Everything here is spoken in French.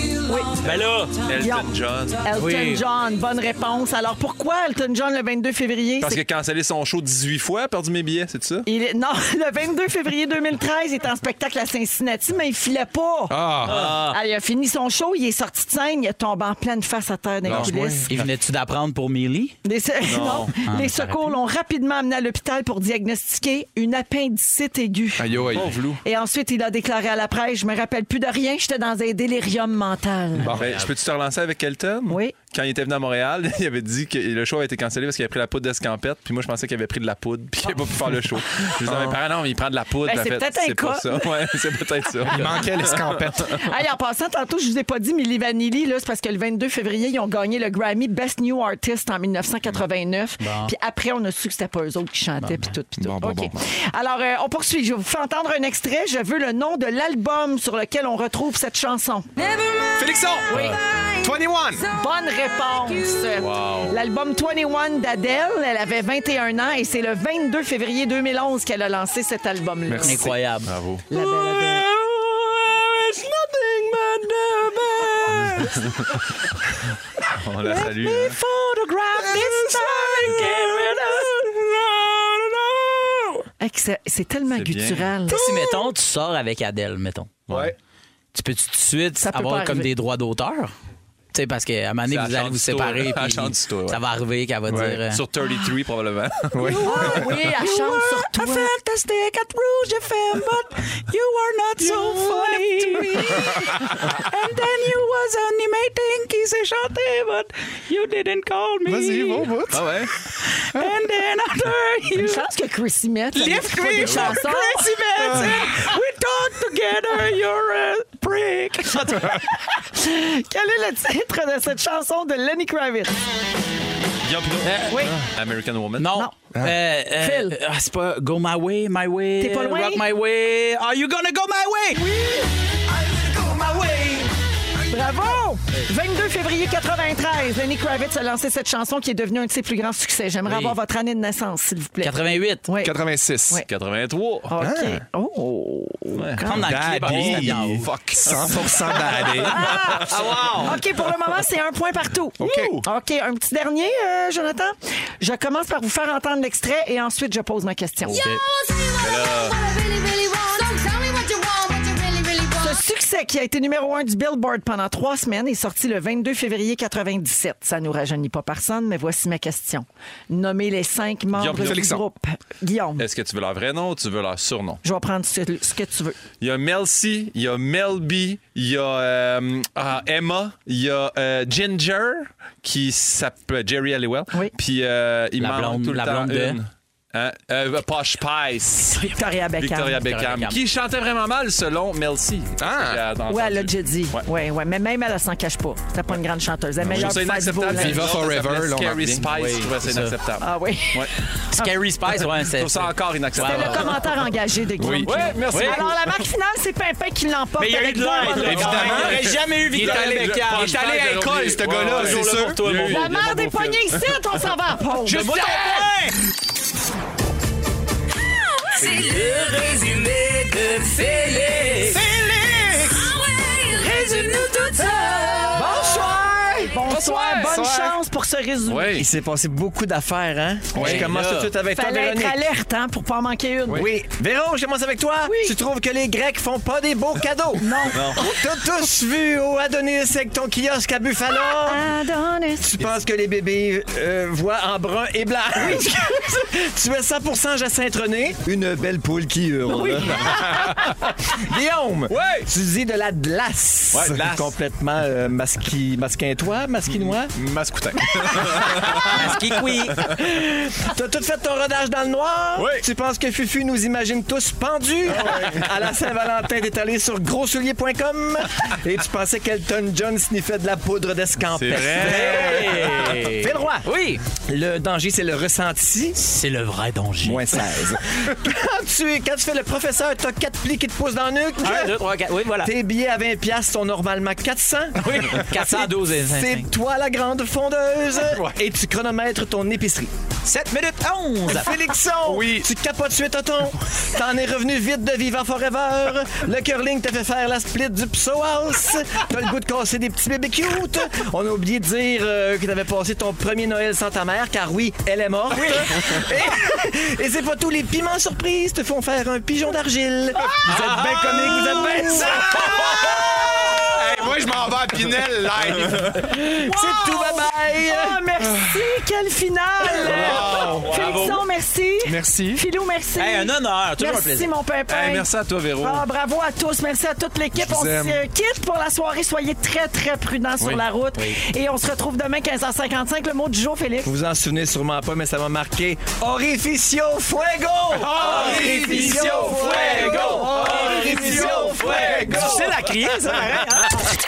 Ben là, Guillaume. Elton John. Elton Oui. John, bonne réponse. Alors, pourquoi Elton John le 22 février? Parce C'est- qu'il a cancellé son show 18 fois, a perdu mes billets, c'est ça? il est- Non, le 22 février 2013, il est en spectacle à Cincinnati, mais il filait pas. Ah, Ah, il a fini son show, il est sorti de scène, il est tombé en pleine face à terre dans les coulisses. il venait-tu d'apprendre pour Millie? Les, se- non. Ah, Les ça aurait secours l'ont rapidement amené à l'hôpital pour diagnostiquer une appendicite aiguë. Ah. aïe, aïe. Et ensuite, il a déclaré à la presse Je me rappelle plus de rien, j'étais dans un délirium mental. Ben, je peux-tu te relancer avec Elton? Oui. Quand il était venu à Montréal, il avait dit que le show a été cancellé parce qu'il a pris la poudre d'escampette. Puis moi, je pensais qu'il avait pris de la poudre. Puis qu'il n'avait pas pu faire le show. Je disais à mes parents, non, mais il prend de la poudre. Ben, Puis en c'est fait, peut-être un C'est pas cas. ça. Ouais, c'est peut-être ça. Il manquait l'escampette. Hey, en passant, tantôt, je vous ai pas dit, mais les Vanilli, là, c'est parce que le 22 février, ils ont gagné le Grammy Best New Artist en 1989. Puis après, on a su que c'était pas eux autres qui chantaient, puis tout, puis tout. Bon, bon, OK. bon, bon. Alors, euh, on poursuit. Je vous fais entendre un extrait. Je veux le nom de l'album sur lequel on retrouve cette chanson. Félixon! Oui. 21! Bonne réponse. L'album 21 d'Adèle, elle avait 21 ans et c'est le 22 février 2011 qu'elle a lancé cet album-là. Incroyable. Bravo. La belle Adèle. On la salue. hein. We photograph this time, Canada. Hey, que c'est- C'est tellement C'est bien. guttural. Tu sais, Si, mettons, tu sors avec Adèle, mettons. Ouais. Tu peux-tu tout de suite Ça peut avoir pas comme arriver. des droits d'auteur? Tu sais, parce qu'à un moment donné, Ça vous allez chante vous du tour, séparer. là. puis Ça chante du tour, ouais. Ça va arriver qu'elle va dire. euh, Sur 33, probablement. Oui. Oui, elle chante sur toi. fantastic at Rouge FM, but you were not so funny to me. And then you was animating qui s'est chanté, but you didn't call me. Vas-y, bon bout. Ah ouais? And then after you Je pense que Chrissy Met, elle lift écoute pas me des from chansons. crazy medicine, we talk together, you're a prick. Quel est le titre de cette chanson de Lenny Kravitz? Guillaume Pinot. Oui. American Woman. Non. Euh, euh, Phil. ah, c'est pas Go My Way, My Way. T'es pas loin. Rock My Way. Are you gonna go my way? Bravo! 22 février 93, Lenny Kravitz a lancé cette chanson qui est devenue un de ses plus grands succès. J'aimerais Oui. avoir votre année de naissance, s'il vous plaît. 88. Oui. 86. Ouais. 83. OK. Oh! Comme dans le clip, on est Daddy. bien haut. Fuck. 100% daddy. Ah, wow. OK, pour le moment, c'est un point partout. OK. Ouh. OK, un petit dernier, euh, Jonathan. Je commence par vous faire entendre l'extrait et ensuite je pose ma question. Ce succès qui a été numéro un du Billboard pendant trois semaines est sorti le 22 février 97. Ça nous rajeunit pas personne, mais voici ma question. Nommez les cinq membres Guillaume Euh. du Félixon. groupe. Guillaume, Est-ce que tu veux leur vrai nom ou tu veux leur surnom? je vais prendre ce, ce que tu veux. Il y a Mel C, il y a Mel B, il y a euh, ah, Emma, il y a euh, Ginger, qui s'appelle Jerry Halliwell. Oui. Puis euh, il La manque blonde- tout le la temps blonde de- une. Hein? Euh, Posh Pice. Victoria Beckham. Victoria Beckham, Beckham. qui chantait vraiment mal selon Mel C. Ah. J'ai entendu. Ouais, elle l'a déjà dit. Ouais. Ouais, ouais. Mais même elle, elle s'en cache pas. C'était pas une grande chanteuse. Elle est Je meilleure trouve ça pour faire du inacceptable. beau Viva linge. Ça s'appelait Forever, là, on Scary marque bien. Spice, je trouve ça c'est ça. inacceptable. Ah oui. Ouais. Scary Spice, ouais, Je c'est trouve ça encore inacceptable. C'était le commentaire engagé de Guillaume. Oui. Pinot. Ouais, merci beaucoup. Alors, la marque finale, c'est Pimpin qui l'emporte. Mais il y a eu avec de deux l'aide, bonnes là, réponses. quand même. Il aurait jamais eu Victoria Beckham. Punch Il est allé à Pice l'école, aujourd'hui. ce gars-là, Ouais, c'est ouais. sûr. Jour-là pour toi, mon La beau. merde est poignée ici, on s'en va. en pause. Moi, C'est le résumé de Félix. Félix! Ah ouais, résume-nous tout ça. Bonsoir. Bonsoir. soir. Ouais, Bonne soir. chance pour ce résumé. Oui. Il s'est passé beaucoup d'affaires, hein? Oui. Je commence Là. tout de suite avec toi, Fallait être Véronique. alerte hein, pour pas en manquer une. Oui. Véro, je commence avec toi. Oui. Tu trouves que les Grecs font pas des beaux cadeaux? Non. T'as tous vu au Adonis avec ton kiosque à Buffalo? Ah. Adonis. Tu penses que les bébés euh, voient en brun et blanc? tu es 100% Jacinthe René. Une belle poule qui hurle. Guillaume, Ouais. tu dis de la glace. Ouais, glace. Complètement euh, masqui, masquintois, masquinois. Mm. Mascoutin. T'as tout fait ton rodage dans le noir. Oui. Ah Tu penses que Fufu nous imagine tous pendus. À la Saint-Valentin, t'es allé sur grossoulier.com et tu pensais qu'Elton John sniffait de la poudre C'est d'escampette. vrai. Oh. Fais le roi. Oui, Le danger, c'est le ressenti. c'est le vrai danger. Moins 16. quand, tu, es- quand tu fais le professeur, t'as quatre plis qui te poussent dans le nuque. Un, Ah, deux, trois, quatre. Oui, voilà. Tes billets à 20$ piastres sont normalement 400. Oui, 412 et C'est 5. toi la grande fondeuse. Et tu chronomètres ton épicerie. 7 minutes 11. Félixon, Oui. tu capotes sur ton ton. T'en es revenu vite de Vivant Forever. Le curling t'a fait faire la split du Pso House. T'as le goût de casser des petits bébés cute. On a oublié de dire euh, que t'avais passé ton premier Noël sans ta mère, car oui, elle est morte. Et, et c'est pas tout, les piments surprises te font faire un pigeon d'argile. Ah! Vous êtes bien comique, vous êtes bien Hey, moi, je m'en vais à Pinel live. C'est tout, bye-bye. Oh! Ah, merci, quelle finale! Félixon, merci. Merci. Philou, merci. Hey, un Ah, honneur, toujours merci, un plaisir. mon pimpin. Hey, merci à toi, Véro. Ah, bravo à tous. Merci à toute l'équipe. Je vous On aime. se quitte pour la soirée. Soyez très, très prudents sur Oui, la route. Et on se retrouve demain, 15h55. Le mot du jour, Félix. Vous vous en souvenez sûrement pas, mais ça m'a marqué. Orificio Fuego! Orificio Fuego! Orificio Fuego! Difficile à crier, ça, pareil, hein?